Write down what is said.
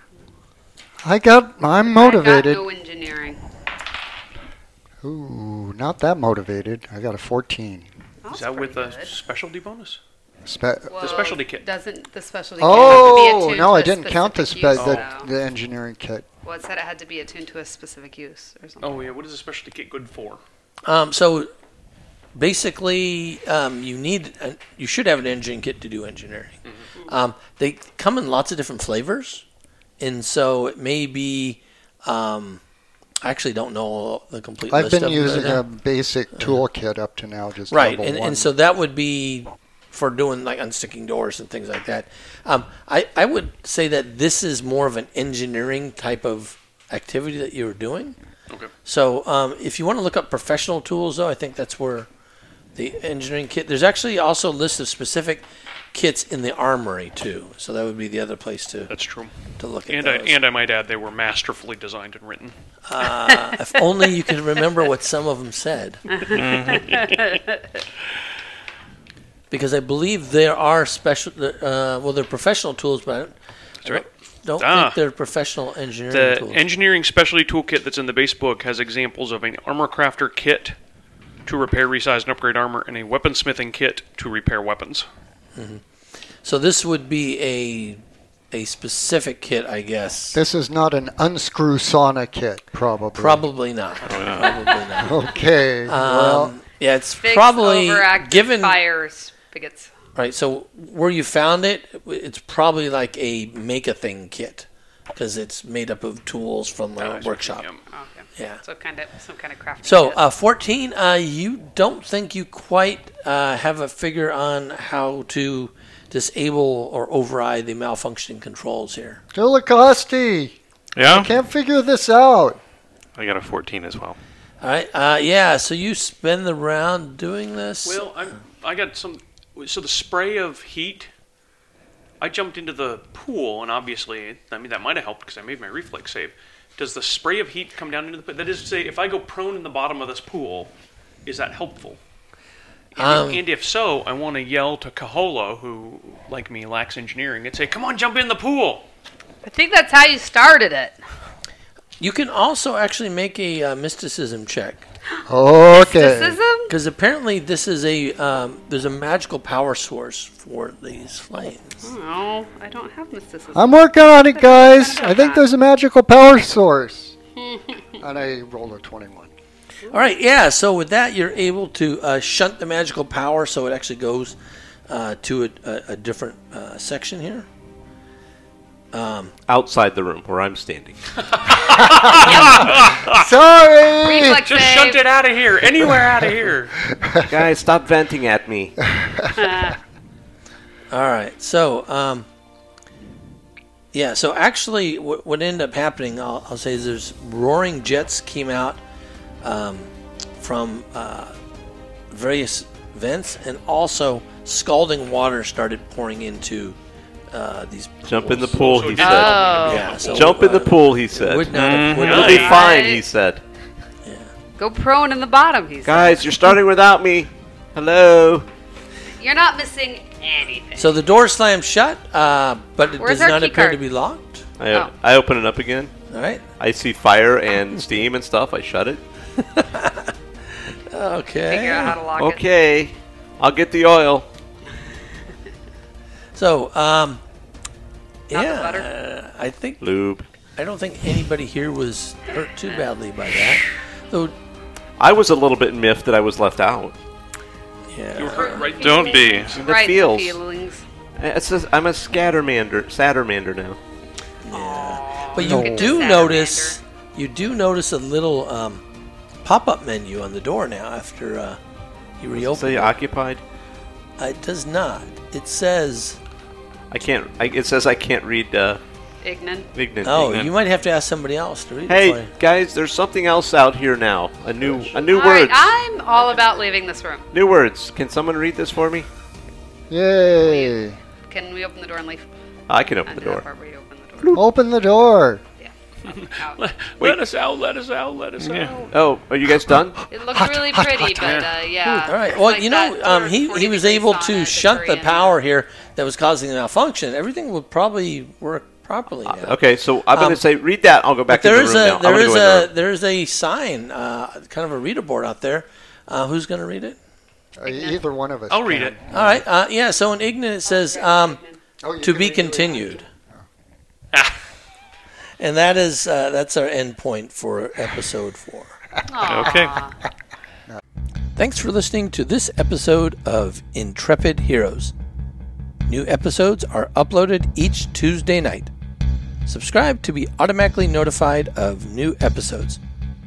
I got. I'm I motivated. got no engineering. Ooh, not that motivated. I got a 14. Is that with a specialty bonus? Spe- Well, specialty kit. Doesn't the specialty kit have to be oh attuned no, to I a didn't count the, spe- specific use, the though? the engineering kit. Well, it said it had to be attuned to a specific use or something. Oh yeah. What is a specialty kit good for? Um, so basically, um, you need an, you should have an engine kit to do engineering. Um, they come in lots of different flavors, and so it may be. Um, I actually don't know the complete. I've list been of them uh, using right now. a basic toolkit up to now, just right, level and, one. and so that would be for doing like unsticking doors and things like that. Um, I I would say that this is more of an engineering type of activity that you're doing. Okay. So um, if you want to look up professional tools, though, I think that's where the engineering kit. There's actually also a list of specific kits in the armory too. So that would be the other place to, That's true. to look at And I those. and I might add they were masterfully designed and written. if only you could remember what some of them said. because I believe there are special. Uh, well, they're professional tools, but I don't, I right. don't Ah. think they're professional engineering The tools. engineering specialty toolkit that's in the base book has examples of an armor crafter kit to repair, resize, and upgrade armor, and a weaponsmithing kit to repair weapons. so this would be a a specific kit, I guess. this is not an unscrew sauna kit, probably. Probably not. Probably not. Okay. well, Um, yeah, it's Fix probably overactive given fire spigots. right. So where you found it, it's probably like a make a thing kit because it's made up of tools from the Uh, workshop. yeah. Oh, Okay. Yeah. So kind of some kind of crafting. So test. uh, 14, uh, you don't think you quite uh, have a figure on how to disable or override the malfunctioning controls here. Dolicosti, I Yeah? can't figure this out. I got a 14 as well. All right. Uh, yeah. So you spend the round doing this. Well, I'm, I got some. So the spray of heat. I jumped into the pool, and obviously, I mean that might have helped because I made my reflex save. Does the spray of heat come down into the pool? That is to say, if I go prone in the bottom of this pool, is that helpful? And, Um, and if so, I want to yell to Kaholo, who, like me, lacks engineering, and say, "Come on, jump in the pool!" I think that's how you started it. you can also actually make a uh, mysticism check Okay. Mysticism? because apparently this is a um, there's a magical power source for these flames. No, I don't have mysticism. I'm working on it, guys. I think there's a magical power source. and I rolled a 21. All right. Yeah. So with that, you're able to uh, shunt the magical power, so it actually goes uh, to a, a, a different uh, section here. Outside the room where I'm standing. Sorry! Reflex Just save. shunt it out of here, anywhere out of here. Guys, stop venting at me. All right. So, um, yeah. So actually, what, what ended up happening, I'll, I'll say, is there's roaring jets came out um, from uh, various vents, and also scalding water started pouring into uh, these. Jump in the pools. pool, he said. Oh, Yeah. So, Jump in the Mm-hmm. uh, pool, he said. Would not have- would It'll not be have- fine, he said. go prone in the bottom. He's Guys, you're starting without me. Hello. you're not missing anything. So the door slams shut, uh, but it Where's does our not key appear to card? be locked. I, Oh. I open it up again. All right. I see fire and steam and stuff. I shut it. Figure out Okay. how to lock it. Okay. I'll get the oil. So, um, Not the yeah, butter? uh, I think Lube. I don't think anybody here was hurt too badly by that. Though, I was a little bit miffed that I was left out. yeah. You were hurt right Don't be. The right feels. feelings. Eh, It's just, I'm a scattermander, sattermander now. But you Look at do the notice you do notice a little um, pop-up menu on the door now after uh, you reopen. Say It. occupied. Uh, it does not. It says, I can't. I, it says I can't read uh, Ignan. Vignan. "Oh, you might have to ask somebody else to read." it for Hey you. guys, there's something else out here now. A new, a new All right, words. I'm all about leaving this room. New words. Can someone read this for me? Yay! Can we open the door and leave? I can open I the do that door. part where you open the door. Open the door. Out. Let us out! Let us out! Let us out! Oh, are you guys done? It looks really pretty, but uh, yeah. All right. it's Well, like you that know, um, sort of he 40 he was degree able sauna to at shunt very the end. power here that was causing the malfunction. Everything would probably work properly now. Uh, Okay, so I'm Um, gonna say read that. I'll go back to the There room is now. a I'm there gonna is go in the room. a there is a sign, uh, kind of a reader board out there. Uh, who's going to read it? Uh, Either one of us. I'll read can. it. All right. Uh, yeah. So in ignorant it says um, Oh, you to can be read it. continued, and that is uh, that's our end point for episode four. Aw. Okay. Thanks for listening to this episode of Intrepid Heroes. New episodes are uploaded each Tuesday night. Subscribe to be automatically notified of new episodes.